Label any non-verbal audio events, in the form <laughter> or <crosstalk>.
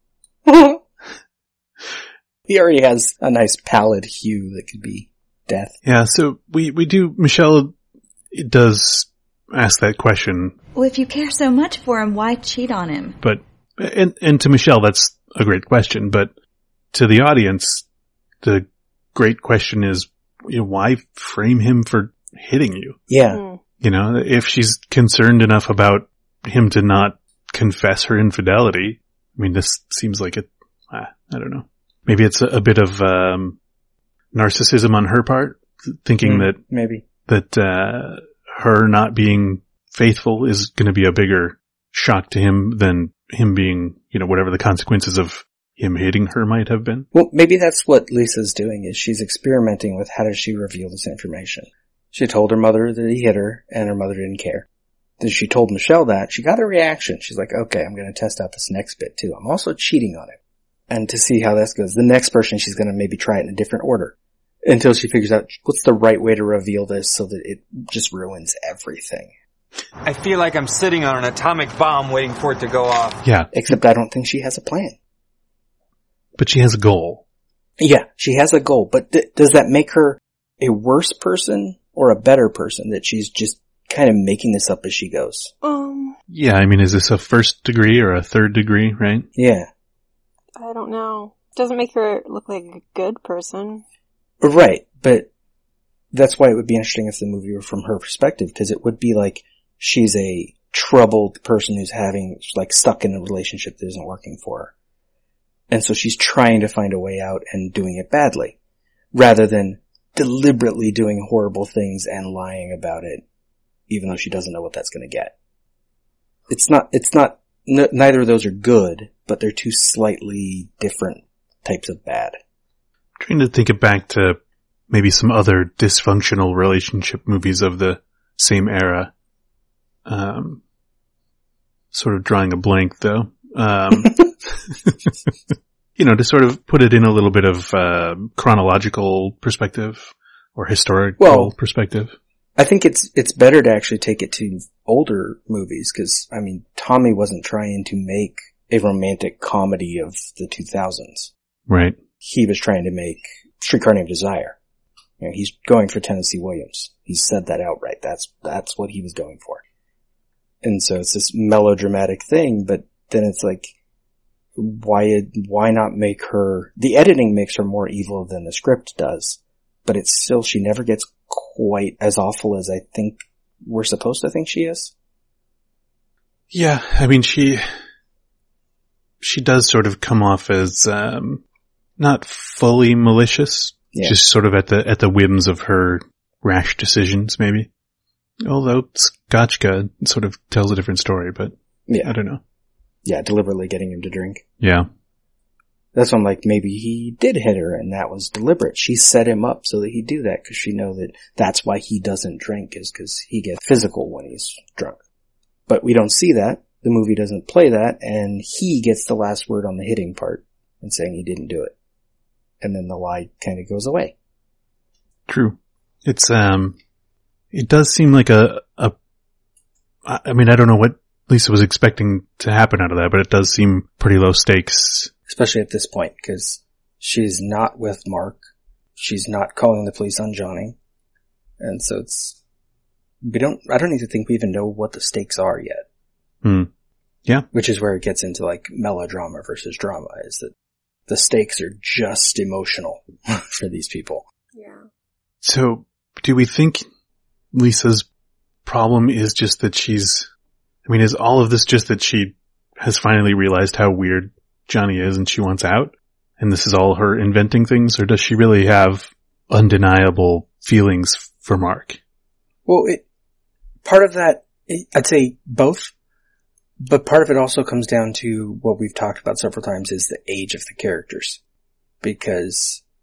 He already has a nice pallid hue that could be death. Yeah. So we, we do, Michelle does ask that question, Well, if you care so much for him, why cheat on him? but, and, and to Michelle, that's a great question, but to the audience, the great question is, you know, why frame him for hitting you? Yeah. Hmm. You know, if she's concerned enough about him to not confess her infidelity, I mean, this seems like it, uh, I don't know. Maybe it's a, a bit of, um, narcissism on her part, thinking Hmm, that, maybe. that, uh, her not being faithful is going to be a bigger shock to him than him being, you know, whatever the consequences of him hating her might have been. Well, maybe that's what Lisa's doing is she's experimenting with how does she reveal this information. She told her mother that he hit her and her mother didn't care. Then she told Michelle that she got a reaction. She's like, okay, I'm going to test out this next bit too. I'm also cheating on him. And to see how this goes, the next person she's going to maybe try it in a different order until she figures out what's the right way to reveal this so that it just ruins everything. I feel like I'm sitting on an atomic bomb waiting for it to go off. Yeah. Except I don't think she has a plan. But she has a goal. Yeah, she has a goal, but th- does that make her a worse person or a better person that she's just kind of making this up as she goes? Um, Yeah. I mean, is this a first degree or a third degree, right? Yeah. I don't know. Doesn't make her look like a good person. Right, but that's why it would be interesting if the movie were from her perspective, because it would be like she's a troubled person who's having, like, stuck in a relationship that isn't working for her. And so she's trying to find a way out and doing it badly, rather than deliberately doing horrible things and lying about it, even though she doesn't know what that's gonna get. It's not, it's not, n- neither of those are good, but they're two slightly different types of bad. trying to think it back to maybe some other dysfunctional relationship movies of the same era. Um, sort of drawing a blank though. Um, you know, to sort of put it in a little bit of uh, chronological perspective or historical Well- perspective. I think it's it's better to actually take it to older movies because I mean Tommy wasn't trying to make a romantic comedy of the 2000s. Right. He was trying to make Streetcar Named Desire. You know, he's going for Tennessee Williams. He said that outright. That's that's what he was going for. And so it's this melodramatic thing, but then it's like, why why not make her? The editing makes her more evil than the script does, but it's still she never gets quite as awful as I think we're supposed to think she is. Yeah, I mean she she does sort of come off as um not fully malicious, Yeah. just sort of at the at the whims of her rash decisions maybe. Although Scotchka sort of tells a different story, but Yeah. I don't know. Yeah, deliberately getting him to drink. Yeah. That's why I'm like, maybe he did hit her and that was deliberate. She set him up so that he'd do that because she know that that's why he doesn't drink is because he gets physical when he's drunk. But we don't see that. The movie doesn't play that and he gets the last word on the hitting part and saying he didn't do it. And then the lie kind of goes away. True. It's um it does seem like a a I I mean I don't know what Lisa was expecting to happen out of that, but it does seem pretty low stakes. Especially at this point because she's not with Mark. She's not calling the police on Johnny. And so it's, we don't, I don't even think we even know what the stakes are yet. Hmm. Yeah. which is where it gets into like melodrama versus drama is that the stakes are just emotional <laughs> for these people. So, do we think Lisa's problem is just that she's, I mean, is all of this just that she has finally realized how weird Johnny is and she wants out? And this is all her inventing things, or does she really have undeniable feelings for Mark? Well, it, part of that, it- I'd say both, but part of it also comes down to what we've talked about several times is the age of the characters. Because